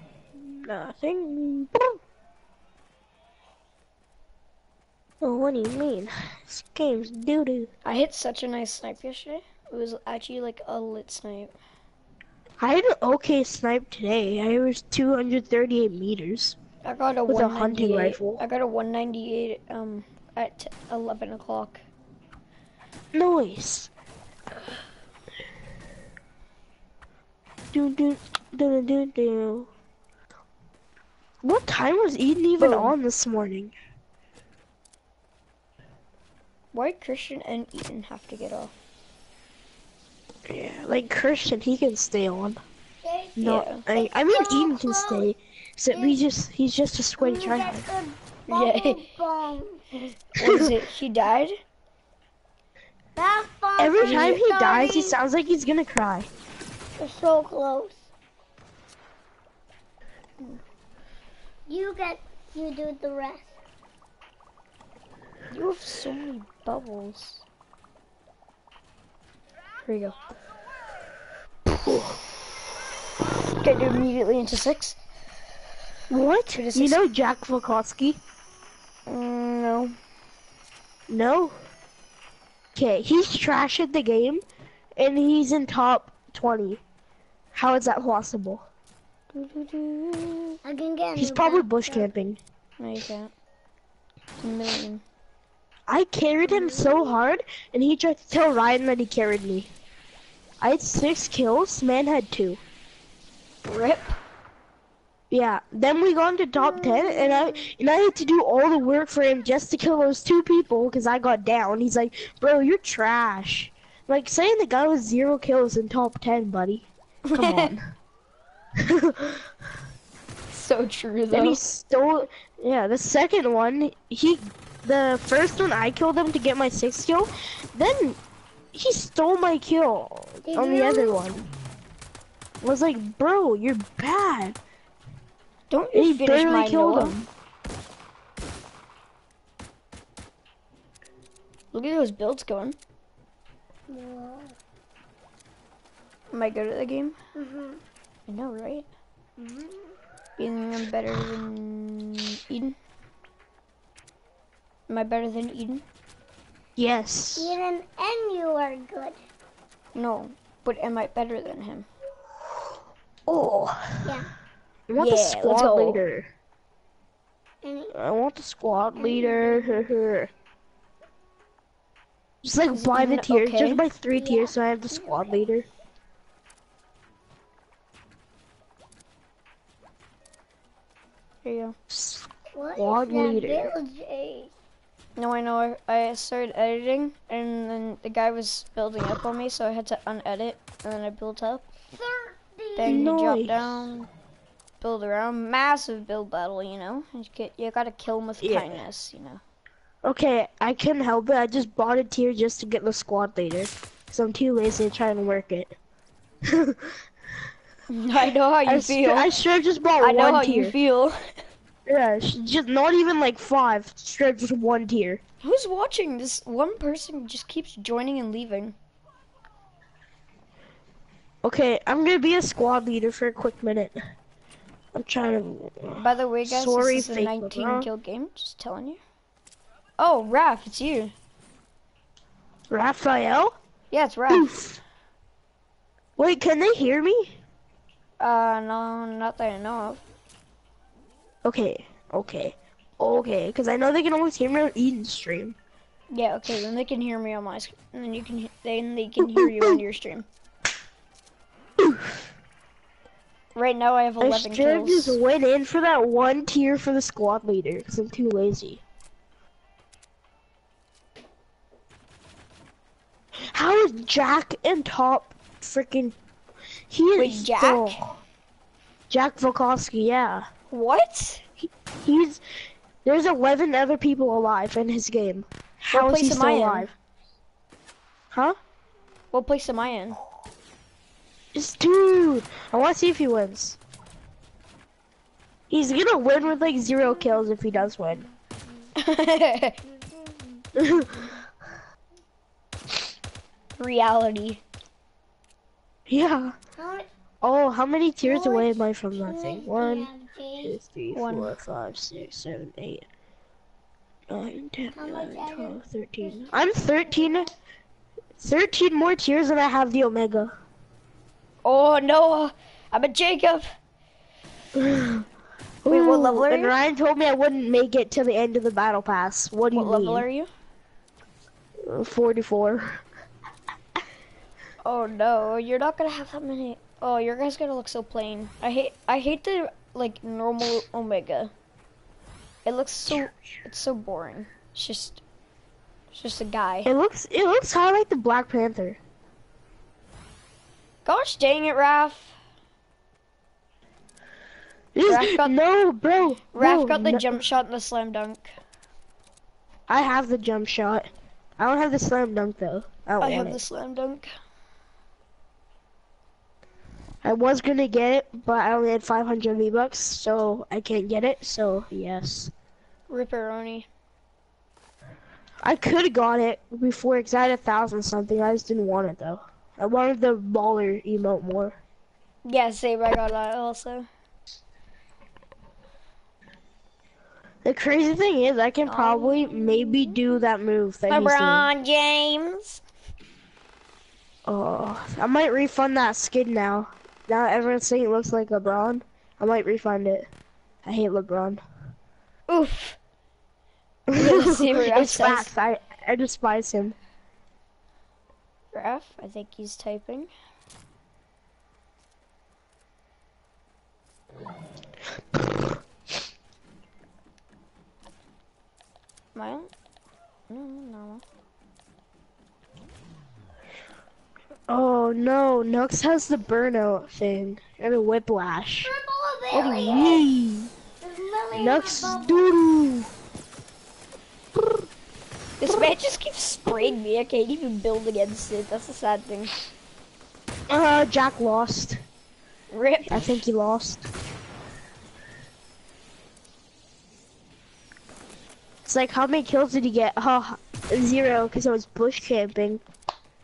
Nothing. Oh, what do you mean? This game's doo doo. I hit such a nice snipe yesterday. It was actually like a lit snipe. I had an okay snipe today. I was 238 meters. I got a With a hunting rifle. I got a 198 um at 11 o'clock. Noise. Do do do do do. What time was Eden even Boom. on this morning? Why Christian and Ethan have to get off? Yeah, like Christian, he can stay on. No, Yeah. I, I mean So Eden can stay. Except we just he's just a sweaty tryhard. Yeah. What is it? He died? Every time he dies, he sounds like he's gonna cry. We're so close. You get, you do the rest. You have so many bubbles. Here you go. Okay, dude, immediately into six. What? Who does You know Jack Volkotsky? Mm, no. No. Okay, he's trash at the game, and he's in top 20. How is that possible? I can get. He's probably bush camping. No, you can't. It's a million. I carried him so hard, and he tried to tell Ryan that he carried me. I had six kills, man had two. Rip. Yeah. Then we got into top ten, and I and I had to do all the work for him just to kill those two people because I got down. He's like, "Bro, you're trash." Like saying the guy with zero kills in top ten, buddy. Come on. So true Then though. he stole. Yeah, the second one, he, the first one I killed him to get my sixth kill. Then he stole my kill Did on the you? other one. I was like, bro, you're bad. Don't you he finish barely my killed Noah? him. Look at those builds going. Am I good at the game? Mhm. I know, right? You think I'm better than Eden? Am I better than Eden? Yes. Eden and you are good. No. But am I better than him? Oh. Yeah. I want Yeah, the let's squad go. leader. And I want the squad leader. Just like Is it by the even tiers, okay? just by three Yeah. tiers, so I have the squad leader. Here you go. what Squad is that leader. No, I know. I, I started editing, and then the guy was building up on me, so I had to unedit, and then I built up. Thirty. Then you drop Nice. down, build around. Massive build battle, you know. You, get, you gotta kill him with Yeah. kindness, you know. Okay, I couldn't help it. I just bought a tier just to get the squad leader. Cause I'm too lazy to try and work it. I know how you I, feel. I sure just bought I know one how tier. you feel. Yeah, just not even like five. Straight just one tier. Who's watching? This one person just keeps joining and leaving. Okay, I'm gonna be a squad leader for a quick minute. I'm trying to. By the way, guys, Sorry, this is a 19 LeBron. kill game. Just telling you. Oh, Raph, it's you. Raphael? Yeah, it's Raph. Oof. Wait, can they hear me? Uh, no, not that I know of. Okay, okay, okay. Because I know they can always hear me on Eden's stream. Yeah, okay, then they can hear me on my screen, and then you can, then they can hear you on your stream. Right now, I have I 11 should have kills. just went in for that one tier for the squad leader. Because I'm too lazy. How is Jack in top freaking? He is Wait, Jack? still- Jack Volkowski, yeah. What? He's there's 11 other people alive in his game. How is place he am still I in? alive? Huh? What place am I in? This dude. I want to see if he wins. He's gonna win with like zero kills if he does win. Reality. yeah. How Oh, how many tiers How away am I from kills nothing? One, have, Jay? Two, three, One. four, five, six, seven, eight, nine, ten, How much eleven, out of twelve, thirteen. I'm 13. 13 more tiers than I have the Omega. Oh, no, I'm a Jacob. Wait, what Ooh, level are and? Ryan told me I wouldn't make it to the end of the battle pass. What do What you level mean? are you? Uh, 44. Oh no, you're not gonna have that many. Oh, your guy's gonna look so plain. I hate, I hate the like normal Omega. It looks so, it's so boring. It's just, it's just a guy. It looks it looks kind of like the Black Panther. Gosh dang it, Raph. Raph got- no, bro. Raph no, got the no. jump shot and the slam dunk. I have the jump shot. I don't have the slam dunk though. Oh, I I have it. the slam dunk. I was gonna get it, but I only had 500 V bucks, so I can't get it. So yes, Ripperoni. I could have got it before because I had a thousand something. I just didn't want it though. I wanted the baller emote more. Yeah, same. I got that also. The crazy thing is, I can probably oh. maybe do that move that. LeBron James. Oh, I might refund that skin now. Now everyone's saying it looks like LeBron. I might refund it. I hate LeBron. Oof. it's facts. I, I despise him. Ref, I think he's typing. Mine? No, no, no. Nux has the burnout thing and a whiplash. Triple What do you million. mean? There's millions Nux doo This man just keeps spraying me. I can't even build against it. That's the sad thing. Uh, Jack lost. Rip. I think he lost. It's like, how many kills did he get? Oh, zero, because I was bush camping.